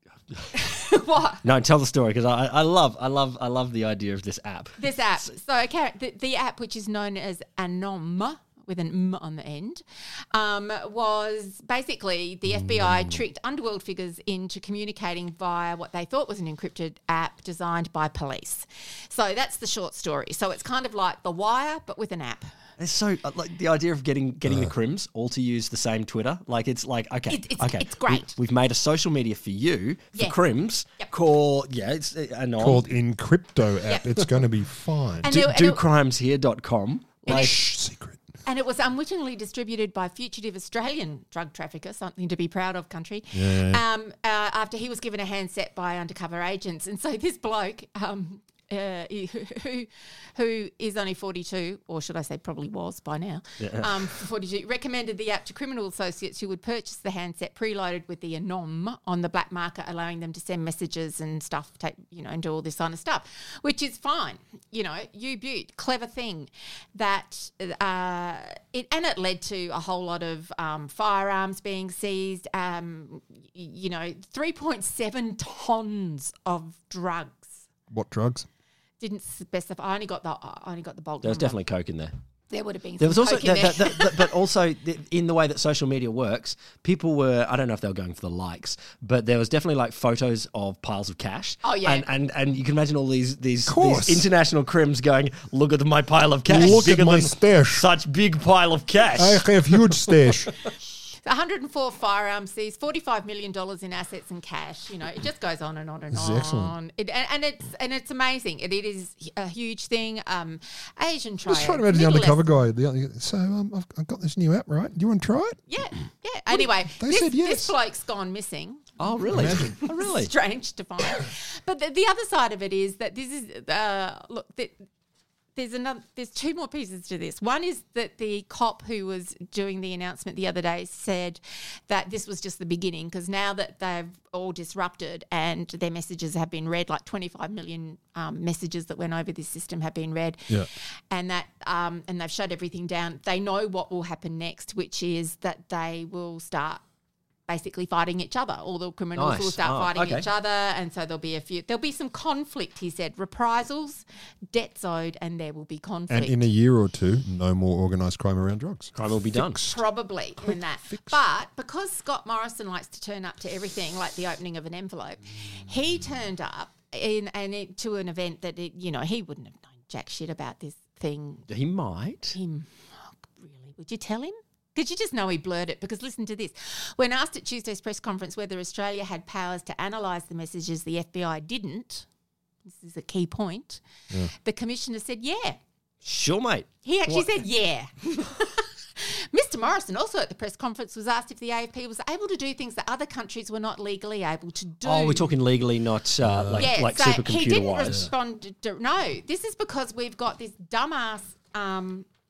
what? No, tell the story because I, I love, I love, I love the idea of this app. This app. So okay, the, the app which is known as Anom with an m on the end, um, was basically the FBI tricked underworld figures into communicating via what they thought was an encrypted app designed by police. So that's the short story. So it's kind of like The Wire, but with an app. It's so I like the idea of getting getting the crims all to use the same Twitter. Like it's like okay, It- it's- okay, it's great. We, have made a social media for you for Yeah. crims. Yep. Called yeah, it's uh, anon. Called in crypto app. It's going to be fine. And do, there- and there- docrimeshere.com. Like Shh, secret. And it was unwittingly distributed by fugitive Australian drug trafficker, something to be proud of, country. Um, uh, after he was given a handset by undercover agents, and so this bloke, um, uh, who who is only forty two, or should I say, probably was by now, um, forty two, recommended the app to criminal associates who would purchase the handset preloaded with the anom on the black market, allowing them to send messages and stuff, take, you know, and do all this kind of stuff, which is fine. You know, you beaut, clever thing that uh, it, and it led to a whole lot of um, firearms being seized. Um, y- you know, three point seven tons of drugs. What drugs? Didn't specify. I only got the I only got the bulk. there was number. definitely coke in there. there would have been. There was also, coke in that- there. that- that- but also th- in the way that social media works, people were, I don't know if they were going for the likes, but there was definitely like photos of piles of cash. Oh, yeah. And, and, and you can imagine all these, these, course. these international crims going, look at my pile of cash. Look at bigger my than stash." Such big pile of cash. I have huge stash. 104 firearms seized, 45 million dollars in assets and cash. You know, it just goes on and on and This is on. excellent. It, and, and it's and it's amazing. It, it is a huge thing. Um, Asian triad. Just trying to imagine the Middle undercover East- guy. The, under- so um, I've, I've got this new app, right? Do you want to try it? Yeah, yeah. Anyway, They this, said yes. this bloke's gone missing. oh, really? Imagine. Oh, really? strange to find. but the, the other side of it is that this is uh, look. Th- there's another. There's two more pieces to this. One is that the cop who was doing the announcement the other day said that this was just the beginning because now that they've all disrupted and their messages have been read, like 25 million um, messages that went over this system have been read, Yeah. and that um, and they've shut everything down. They know what will happen next, which is that they will start basically fighting each other. All the criminals will Nice. start Oh, fighting okay. each other, and so there'll be a few. There'll be some conflict, he said. Reprisals, debts owed, and there will be conflict. And in a year or two, no more organised crime around drugs. Crime will be done. Probably than that. But because Scott Morrison likes to turn up to everything, like the opening of an envelope, he turned up in and it, to an event that it, you know he wouldn't have known jack shit about this thing. He might. Him, Oh, really? Would you tell him? Because you just know he blurred it. Because listen to this. When asked at Tuesday's press conference whether Australia had powers to analyse the messages the FBI didn't, this is a key point, the commissioner said, yeah. Sure, mate. He actually said, yeah. Mr. Morrison, also at the press conference, was asked if the AFP was able to do things that other countries were not legally able to do. Oh, we're talking legally, not uh, like, yeah, like so he supercomputer didn't wise. respond. To, to- no, this is because we've got this dumbass um,